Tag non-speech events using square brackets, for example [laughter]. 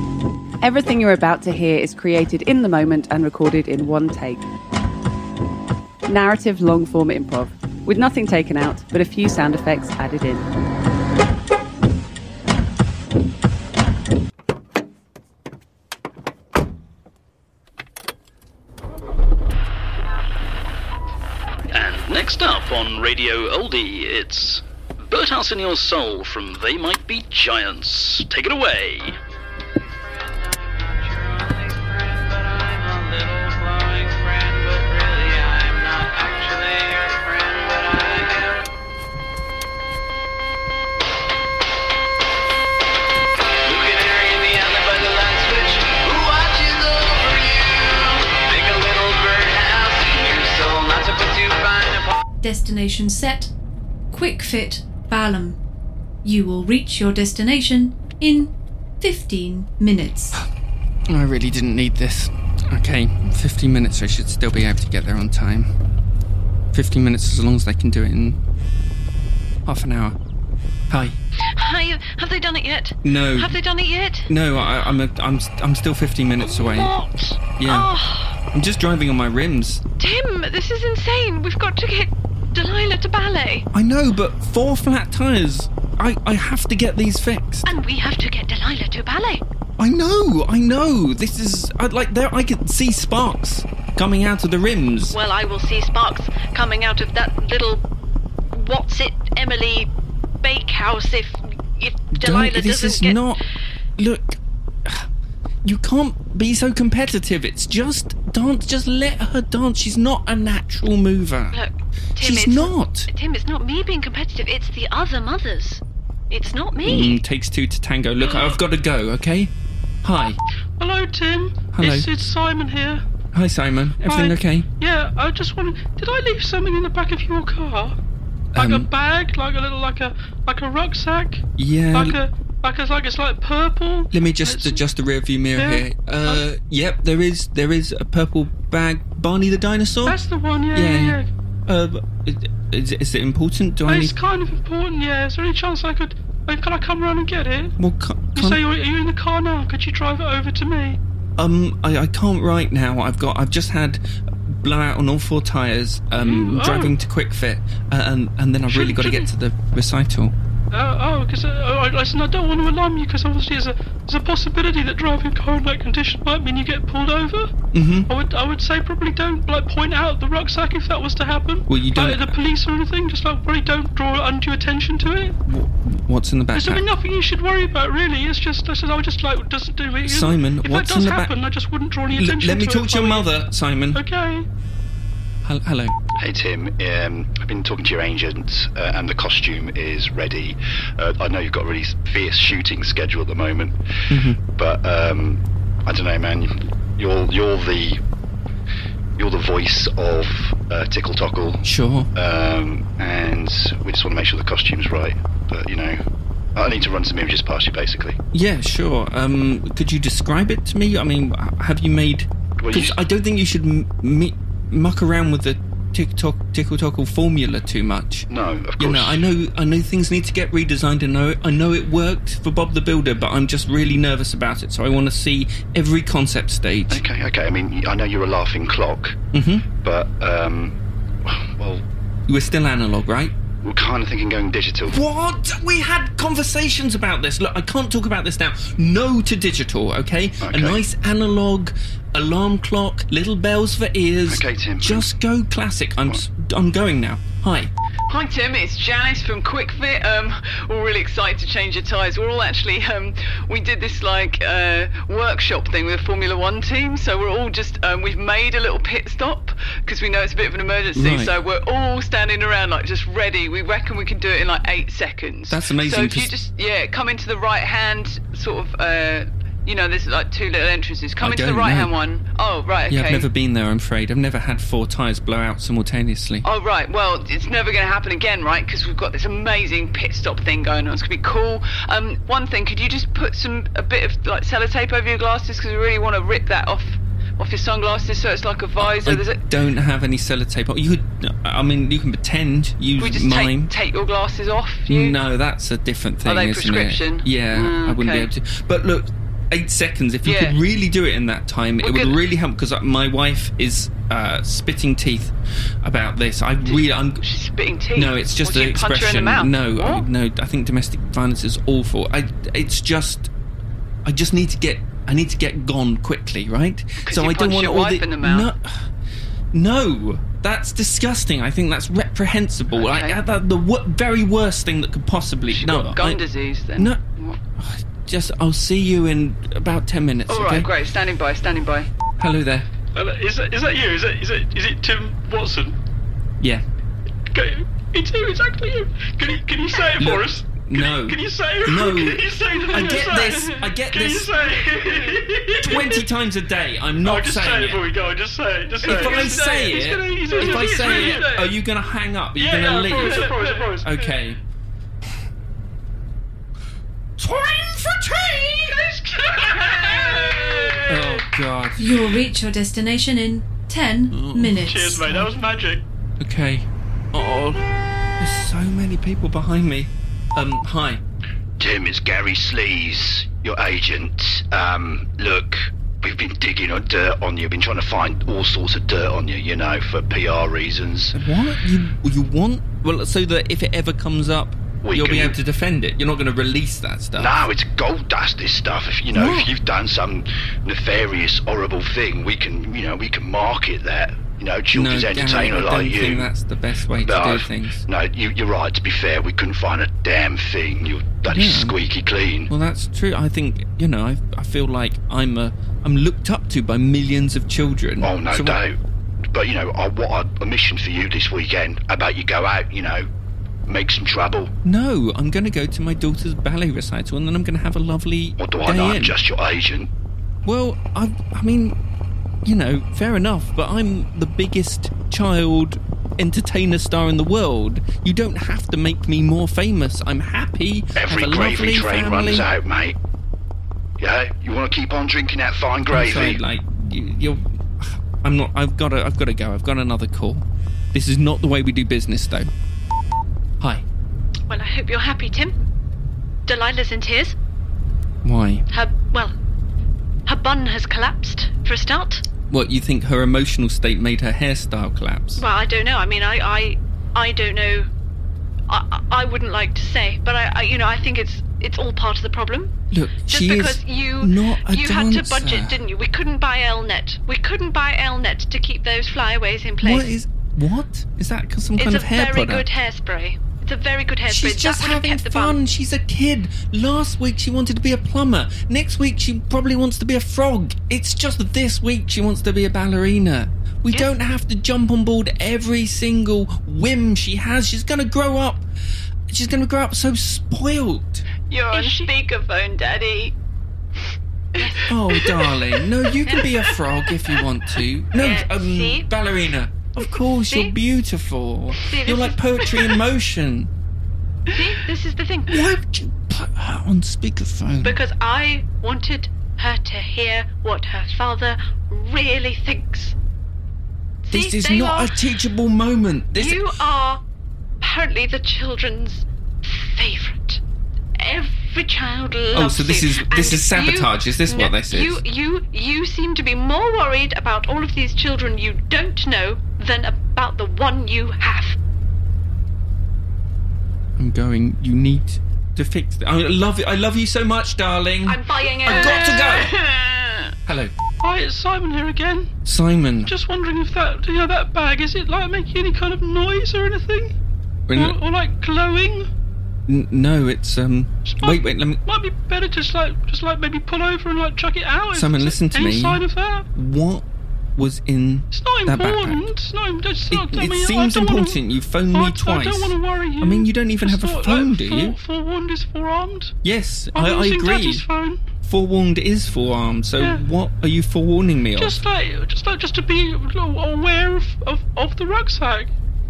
Everything you're about to hear is created in the moment and recorded in one take. Narrative long form improv, with nothing taken out but a few sound effects added in. And next up on Radio Oldie, it's Birdhouse in Your Soul from They Might Be Giants. Take it away. Destination set. Quick fit Balam. You will reach your destination in 15 minutes. I really didn't need this. Okay, 15 minutes, I should still be able to get there on time. 15 minutes as long as they can do it in half an hour. Hi. Hi, have they done it yet? No. Have they done it yet? No, I, I'm, a, I'm, I'm still 15 minutes away. What? Yeah. Oh, I'm just driving on my rims. Tim, this is insane. We've got to get Delilah to ballet. I know, but four flat tyres. I, I have to get these fixed. And we have to get Delilah to ballet. I know, I know. This is I, like there. I can see sparks coming out of the rims. Well, I will see sparks coming out of that little. What's it, Emily? Bakehouse if. If Delilah Don't- this doesn't is get. not. Look, you can't be so competitive. It's just dance. Just let her dance. She's not a natural mover. Look, Tim, She's it's, not. Tim, it's not me being competitive, it's the other mothers. It's not me. Mm, takes two to tango. Look, I've got to go. Okay. Hi, Hello, Tim. Hello. It's, it's Simon here. hi, Simon. Everything Hi. okay? Yeah, I just wanted. Did I leave something in the back of your car? Like a Um, uh, bag, like a little, like a, like a rucksack, Yeah. like a, like a, like it's like purple. Let me just adjust the rearview mirror Yeah. here. Uh, yep, there is there is a purple bag. Barney the dinosaur. That's the one. Yeah, Yeah, yeah. yeah. yeah. Uh, is, is it important? Do I It's need? kind of important. Yeah. Is there any chance I could? uh, Can I come round and get it? Well, can You say you're, are you in the car now? Could you drive it over to me? um, I, I can't right now. I've got. I've just had blowout on all four tires. Um, Mm, oh. driving to quick fit, uh, and and then I've really Shouldn't- got to get to the recital. Uh, oh, because uh, I, listen, I don't want to alarm you, because obviously there's a, there's a possibility that driving a car in that condition might mean you get pulled over. Mm-hmm. I would, I would say probably don't like point out the rucksack if that was to happen. Well, you Like, don't- the police or anything. Just like really don't draw undue attention to it. What's in the There's really backpack? nothing you should worry about really. It's just I said I would just like doesn't do it. Simon, if what's that in does the back- happen, I just wouldn't draw any L- attention. let me to talk it. to your mother, Simon. Okay. Hel- Hello. Hey Tim, um, I've been talking to your agent, uh, and the costume is ready. Uh, I know you've got a really fierce shooting schedule at the moment, but um, I don't know, man. You're you're the you're the voice of uh, Tickle Tockle, Sure. um, and we just want to make sure the costume's right. But you know, I need to run some images past you, basically. Yeah, sure. Um, could you describe it to me? I mean, h- have you made? Well, Because you- I don't think you should m- mi- muck around with the TikTok tickle tockle formula too much. No, of course. You know, I know, I know things need to get redesigned. I know, I know it worked for Bob the Builder, but I'm just really nervous about it. So I want to see every concept stage. Okay, okay. I mean, I know you're a laughing clock, Mm-hmm. but um, well, We're still analog, right? we're kind of thinking going digital. What? We had conversations about this. Look, I can't talk about this now. No to digital, okay? A Okay. nice analog alarm clock, little bells for ears. Okay, Tim. Just go classic. I'm s- I'm going now. Hi. Hi Tim, it's Janice from Quick Fit. Um, we're really excited to change your tyres. We're all actually um, we did this like uh, workshop thing with the Formula One team, so we're all just um, we've made a little pit stop because we know it's a bit of an emergency. Right. So we're all standing around like just ready. We reckon we can do it in like eight seconds. That's amazing, So if 'cause- you just yeah come into the right hand sort of uh, you know there's like two little entrances. Come I into the don't know. right hand one. Oh right. Yeah, okay. I've never been there, I'm afraid. I've never had four tyres blow out simultaneously. Oh, right. Well, it's never going to happen again, right? Because we've got this amazing pit stop thing going on. It's going to be cool. Um, one thing, could you just put some a bit of like sellotape over your glasses? Because we really want to rip that off off your sunglasses so it's like a visor. I There's a, don't have any sellotape. on. You could, I mean, you can pretend. Use we just mime. take, take your glasses off. You? No, that's a different thing. Are they isn't prescription? It? Yeah, Mm, I wouldn't be okay. able to. But look, eight seconds. If you Yeah. could really do it in that time, it We're would good. really help because my wife is uh, spitting teeth about this. I really, I'm. She's spitting teeth. No, it's just What, do an you punch her expression. in the mouth? No, I, What? no. I think domestic violence is awful. I. It's just. I just need to get. I need to get gone quickly, right? So you I don't punched want your all wife the, in the mouth. No, no, that's disgusting. I think that's reprehensible. Okay. I, that, the wo- very worst thing that could possibly. She's no, got gum I- disease then. No, What? just I'll see you in about ten minutes. All okay? right, great. Standing by, standing by. Hello there. Hello, Is that, is that you? Is it, is it, is it Tim Watson? Yeah. Go, it's him, it's actually him. Can you, can you say it for Look, us? Can no. You, can you say it? No. [laughs] Can you say the I thing get you say? this, I get can this you say it? Twenty times a day. I'm Oh, not just say saying it it. before we go. Just say it. Just say If it. I Just say He's gonna, it, he's gonna, if I he's gonna say it, say are you gonna hang up? Are you Yeah, yeah, gonna I leave? promise, I promise, I promise. [laughs] Okay. Time for tea! Oh god. You will reach your destination in 10 minutes. Cheers, mate. That was magic. Okay. Oh, there's so many people behind me. Um, hi. Tim, it's Gary Sleaze, your agent. Um, look, we've been digging on dirt on you, been trying to find all sorts of dirt on you, you know, for PR reasons. What you you want? Well, so that if it ever comes up, We you'll be can- able to defend it. You're not going to release that stuff. No, it's gold dust, this stuff. If you know, if you've done some nefarious, horrible thing, we can, you know, we can market that. You know, no, children's Gary, I entertainer don't like you. think that's the best way to no, do things. no, you, you're right. To be fair, we couldn't find a damn thing. You're bloody Yeah. squeaky clean. Well, that's true. I think you know. I, I feel like I'm a I'm looked up to by millions of children. Oh no, So what- don't. But you know, I want a, a mission for you this weekend. How about you go out? You know, make some trouble. No, I'm going to go to my daughter's ballet recital, and then I'm going to have a lovely What do day I know? in. I'm just your agent. Well, I I mean, you know, fair enough. But I'm the biggest child entertainer star in the world. You don't have to make me more famous. I'm happy. Every have a gravy lovely train family. runs out, mate. Yeah, you want to keep on drinking that fine I'm gravy? sorry, like you, you're. I'm not. I've got to. I've got to go. I've got another call. This is not the way we do business, though. Hi. Well, I hope you're happy, Tim. Delilah's in tears. Why? Her, well, her bun has collapsed, for a start. What you think her emotional state made her hairstyle collapse? Well, I don't know. I mean, I, I, I don't know. I, I I wouldn't like to say, but I, I, you know, I think it's it's all part of the problem. Look, Just she because is you not a you had to budget, dancer. didn't you? We couldn't buy Elnet. We couldn't buy Elnet to keep those flyaways in place. What is? What is that? Some it's kind a of hair very product? good hairspray. It's a very good hairspray. She's That just would have having kept the fun. bun. She's a kid. Last week she wanted to be a plumber. Next week she probably wants to be a frog. It's just this week she wants to be a ballerina. We Yeah. don't have to jump on board every single whim she has. She's going to grow up. She's going to grow up so spoiled. You're on Is she- speakerphone, Daddy. [laughs] Oh, darling. No, you can be a frog if you want to. No, Yeah, see? um, ballerina. Of course, See? you're beautiful. See, you're this like is- poetry in motion. See, this is the thing. Why would you put her on speakerphone? Because I wanted her to hear what her father really thinks. See, This is they not are, a teachable moment. This You are apparently the children's favourite. Every child loves Oh, so this you. is- this And is sabotage, you- is this what no, this You is? you you seem to be more worried about all of these children you don't know than about the one you have. I'm going. You need to fix it. I love it. I love you so much, darling. I'm buying it. I've got [laughs] to go. Hello, Hi, it's Simon here again. Simon. Just wondering if that, you know, that bag, is it like making any kind of noise or anything? Or, or like glowing? N- no, it's um. Spot- Wait, wait. Let me. Might be better just like, just like maybe pull over and like chuck it out. if Simon, there's listen to any me. sign of that? What was in? It's not That backpack. important. It's not, it's not, It, I it mean, I seems don't wanna- important. You phoned I- me twice. I don't want to worry you. I mean, you don't even Just have a thought, phone, like, do fore- you? Forewarned is forearmed. Yes, I've I, not I seen agree. Daddy's phone. Forewarned is forearmed. So Yeah. what are you forewarning me of? Just like, just like, just to be aware of, of, of the rucksack